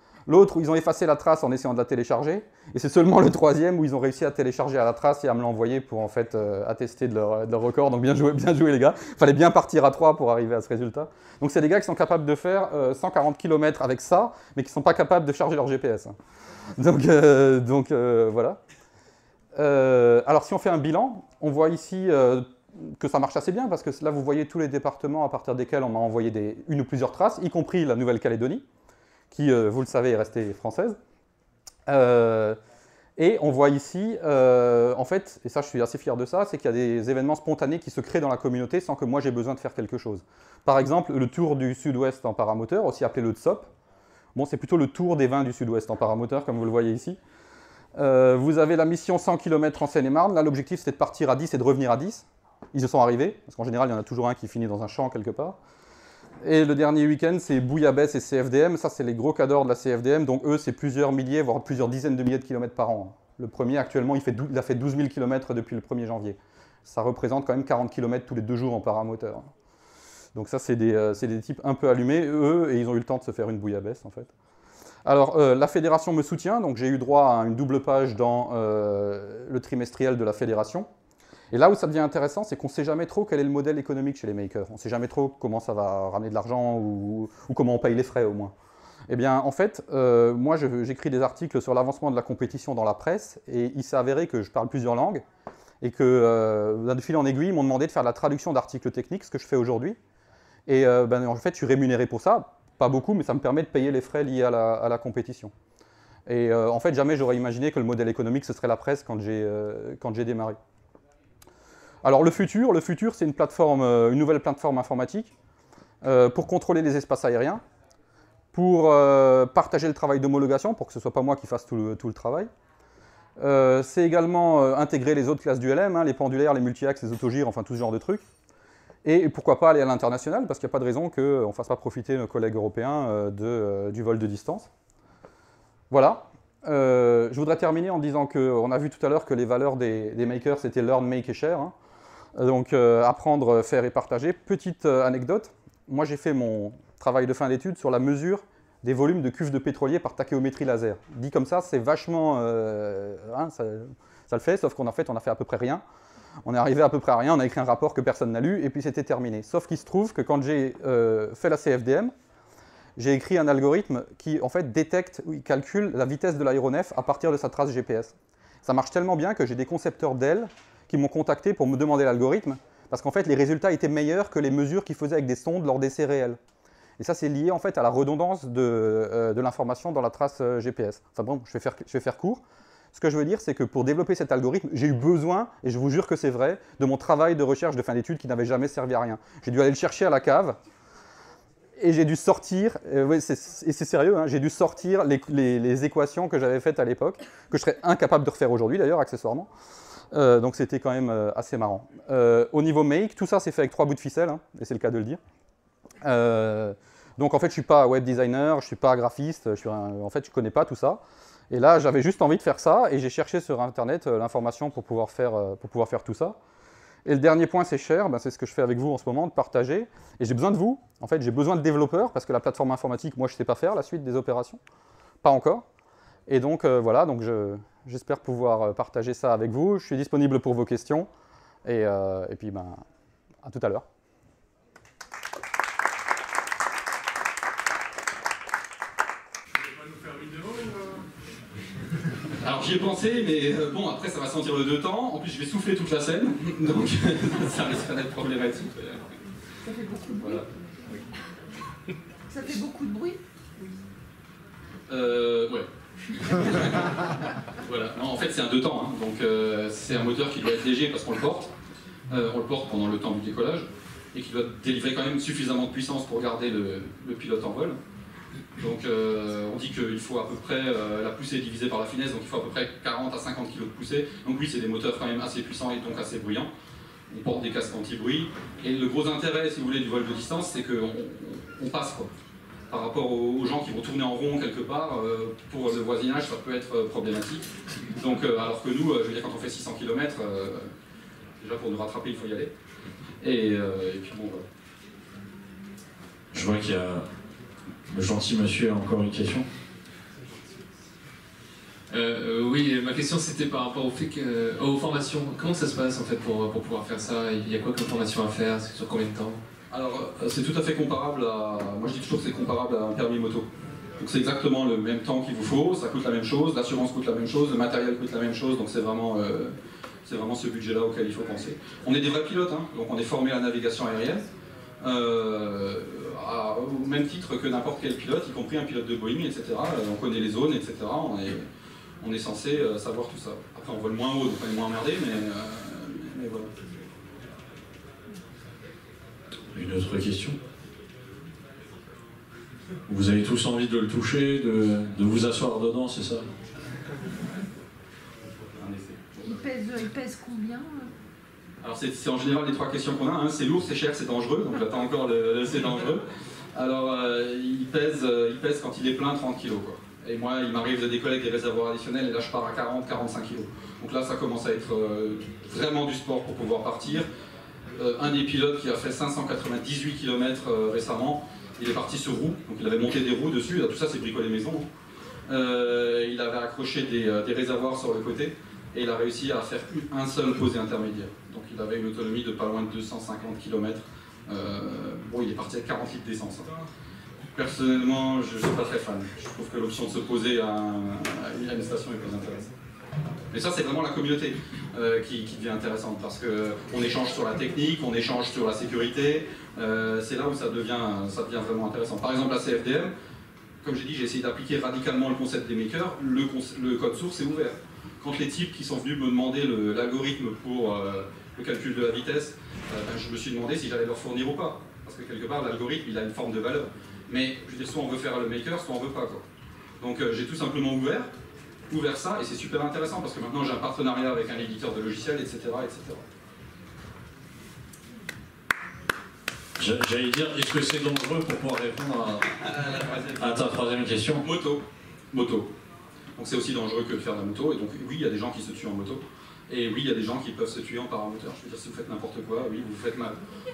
l'autre où ils ont effacé la trace en essayant de la télécharger, et c'est seulement le troisième où ils ont réussi à télécharger à la trace et à me l'envoyer pour en fait euh, attester de leur, record. Donc bien joué, bien joué les gars. Fallait bien partir à trois pour arriver à ce résultat. Donc c'est des gars qui sont capables de faire euh, 140 km avec ça, mais qui sont pas capables de charger leur GPS. hein. Donc, euh, euh, voilà. Euh, alors si on fait un bilan, on voit ici euh, que ça marche assez bien parce que là vous voyez tous les départements à partir desquels on m'a envoyé une ou plusieurs traces, y compris la Nouvelle-Calédonie, qui, euh, vous le savez, est restée française. Euh, et on voit ici, euh, en fait, et ça je suis assez fier de ça, c'est qu'il y a des événements spontanés qui se créent dans la communauté sans que moi j'ai besoin de faire quelque chose. Par exemple, le tour du sud-ouest en paramoteur, aussi appelé le TSOP. Bon, c'est plutôt le tour des vins du sud-ouest en paramoteur, comme vous le voyez ici. Vous avez la mission 100 km en Seine-et-Marne. Là, l'objectif, c'était de partir à 10 et de revenir à 10. Ils y sont arrivés, parce qu'en général, il y en a toujours un qui finit dans un champ quelque part. Et le dernier week-end, c'est Bouillabaisse et CFDM. Ça, c'est les gros cadors de la CFDM. Donc, eux, c'est plusieurs milliers, voire plusieurs dizaines de milliers de kilomètres par an. Le premier, actuellement, il, fait a fait 12 000 km depuis le 1er janvier. Ça représente quand même 40 km tous les deux jours en paramoteur. Donc ça, c'est des, euh, c'est des types un peu allumés, eux, et ils ont eu le temps de se faire une bouillabaisse, en fait. Alors, euh, la fédération me soutient, donc j'ai eu droit à une double page dans euh, le trimestriel de la fédération. Et là où ça devient intéressant, c'est qu'on ne sait jamais trop quel est le modèle économique chez les makers. On ne sait jamais trop comment ça va ramener de l'argent ou, comment on paye les frais au moins. Eh bien, en fait, euh, moi, j'écris des articles sur l'avancement de la compétition dans la presse, et il s'est avéré que je parle plusieurs langues, et que, euh, de fil en aiguille, ils m'ont demandé de faire la traduction d'articles techniques, ce que je fais aujourd'hui. Et euh, ben, en fait, je suis rémunéré pour ça, pas beaucoup, mais ça me permet de payer les frais liés à la, compétition. Et euh, en fait, jamais j'aurais imaginé que le modèle économique, ce serait la presse quand j'ai euh, démarré. Alors le futur, le futur, c'est une euh, nouvelle plateforme informatique euh, pour contrôler les espaces aériens, pour euh, partager le travail d'homologation, pour que ce ne soit pas moi qui fasse tout le, travail. C'est également intégrer les autres classes du LM, hein, les pendulaires, les multi-axes, les autogires, enfin tout ce genre de trucs. Et pourquoi pas aller à l'international, parce qu'il n'y a pas de raison qu'on ne fasse pas profiter nos collègues européens du vol de distance. Voilà. Je voudrais terminer en disant qu'on a vu tout à l'heure que les valeurs des, des makers, c'était learn, make et share. hein. Donc euh, apprendre, faire et partager. Petite euh, anecdote, moi j'ai fait mon travail de fin d'études sur la mesure des volumes de cuves de pétrolier par tachéométrie laser. Dit comme ça, c'est vachement... euh, hein, ça, le fait, sauf qu'en fait, on a fait à peu près rien. On est arrivé à peu près à rien, on a écrit un rapport que personne n'a lu, et puis c'était terminé. Sauf qu'il se trouve que quand j'ai euh, fait la CFDM, j'ai écrit un algorithme qui en fait détecte, ou calcule la vitesse de l'aéronef à partir de sa trace GPS. Ça marche tellement bien que j'ai des concepteurs d'ailes qui m'ont contacté pour me demander l'algorithme, parce qu'en fait les résultats étaient meilleurs que les mesures qu'ils faisaient avec des sondes lors d'essais réels. Et ça c'est lié en fait à la redondance de, euh, de l'information dans la trace euh, GPS. Enfin bon, je vais, faire, je vais faire court. Ce que je veux dire, c'est que pour développer cet algorithme, j'ai eu besoin, et je vous jure que c'est vrai, de mon travail de recherche de fin d'études qui n'avait jamais servi à rien. J'ai dû aller le chercher à la cave, et j'ai dû sortir, euh, ouais, et c'est sérieux, hein, j'ai dû sortir les- les équations que j'avais faites à l'époque, que je serais incapable de refaire aujourd'hui d'ailleurs, accessoirement. Euh, donc c'était quand même euh, assez marrant. Euh, au niveau make, tout ça c'est fait avec trois bouts de ficelle, hein, et c'est le cas de le dire. Donc en fait je suis pas web designer, je suis pas graphiste, je suis en fait je connais pas tout ça. Et là j'avais juste envie de faire ça, et j'ai cherché sur internet l'information pour, pouvoir faire, pour pouvoir faire tout ça. Et le dernier point, c'est cher, ben, c'est ce que je fais avec vous en ce moment, de partager. Et j'ai besoin de vous. En fait, j'ai besoin de développeurs parce que la plateforme informatique, moi, je ne sais pas faire la suite des opérations. Pas encore. Et donc, voilà, donc je- j'espère pouvoir euh, partager ça avec vous. Je suis disponible pour vos questions. Et, euh, et puis, ben, à tout à l'heure. Alors j'y ai pensé, mais euh, bon, après ça va sentir le deux temps. En plus, je vais souffler toute la scène, donc ça risque d'être problématique. Ça fait beaucoup de bruit. Voilà. Ça fait beaucoup de bruit. Euh, ouais. voilà. En fait, c'est un deux temps. hein. Donc, euh, c'est un moteur qui doit être léger parce qu'on le porte. Euh, on le porte pendant le temps du décollage et qui doit délivrer quand même suffisamment de puissance pour garder le, pilote en vol. Donc, euh, on dit qu'il faut à peu près la poussée divisée par la finesse, donc il faut à peu près 40 à 50 kg de poussée. Donc, oui, c'est des moteurs quand même assez puissants et donc assez bruyants. On porte des casques anti-bruit. Et le gros intérêt, si vous voulez, du vol de distance, c'est qu'on on- on passe quoi par rapport aux aux gens qui vont tourner en rond quelque part, euh, pour le voisinage, ça peut être euh, problématique. Donc, euh, alors que nous, euh, je veux dire, quand on fait 600 km, déjà pour nous rattraper, il faut y aller. Et, euh, et puis bon, voilà. Je vois qu'il y a le gentil monsieur a encore une question. Euh, euh, oui, ma question c'était par rapport au fait que, euh, aux formations. Comment ça se passe en fait pour, pour pouvoir faire ça? Il y a quoi comme formation à faire? Sur combien de temps? Alors, euh, c'est tout à fait comparable à. Moi, je dis toujours que c'est comparable à un permis moto. Donc, c'est exactement le même temps qu'il vous faut, ça coûte la même chose, l'assurance coûte la même chose, le matériel coûte la même chose, donc c'est vraiment, euh, vraiment ce budget-là auquel il faut penser. On est des vrais pilotes, hein, donc on est formé à la navigation aérienne, euh, au même titre que n'importe quel pilote, y compris un pilote de Boeing, etc. On connaît les zones, etc. On est, on est censé savoir tout ça. Après, on vole moins haut, donc on est moins emmerdé, mais, mais voilà. Une autre question? Vous avez tous envie de le toucher, de, de vous asseoir dedans, c'est ça? Il pèse, il pèse combien euh? Alors c'est c'est en général les trois questions qu'on a. hein. C'est lourd, c'est cher, c'est dangereux. Donc t'as encore le, le c'est dangereux. Alors euh, il, pèse, euh, il pèse quand il est plein 30 kg. Quoi. Et moi il m'arrive de décoller avec des réservoirs additionnels et là je pars à 40-45 kg. Donc là ça commence à être euh, vraiment du sport pour pouvoir partir. Euh, un des pilotes qui a fait 598 km récemment, il est parti sur roue, donc il avait monté des roues dessus, tout ça c'est bricolé maison. Euh, il avait accroché des, euh, réservoirs sur le côté et il a réussi à faire un seul posé intermédiaire. Donc il avait une autonomie de pas loin de 250 km. bon, il est parti avec 40 litres d'essence. Personnellement, je ne suis pas très fan. Je trouve que l'option de se poser à, à une station est plus intéressante. Mais ça, c'est vraiment la communauté euh, qui, devient intéressante parce qu'on échange sur la technique, on échange sur la sécurité. Euh, c'est là où ça devient, ça devient vraiment intéressant. Par exemple, la CFDM, comme j'ai dit, j'ai essayé d'appliquer radicalement le concept des makers. Le, code source est ouvert. Quand les types qui sont venus me demander l'algorithme pour euh, le calcul de la vitesse, ben, je me suis demandé si j'allais leur fournir ou pas. Parce que quelque part, l'algorithme, il a une forme de valeur. Mais je veux dire, soit on veut faire le maker, soit on veut pas. Quoi. Donc j'ai tout simplement ouvert, ouvert ça, et c'est super intéressant parce que maintenant j'ai un partenariat avec un éditeur de logiciels, etc. etc. J'a- J'allais dire, est-ce que c'est dangereux pour pouvoir répondre à, à ta troisième question? Moto. Moto. Donc c'est aussi dangereux que de faire de la moto. Et donc oui, il y a des gens qui se tuent en moto. Et oui, il y a des gens qui peuvent se tuer en paramoteur. Je veux dire, si vous faites n'importe quoi, oui, vous vous faites mal.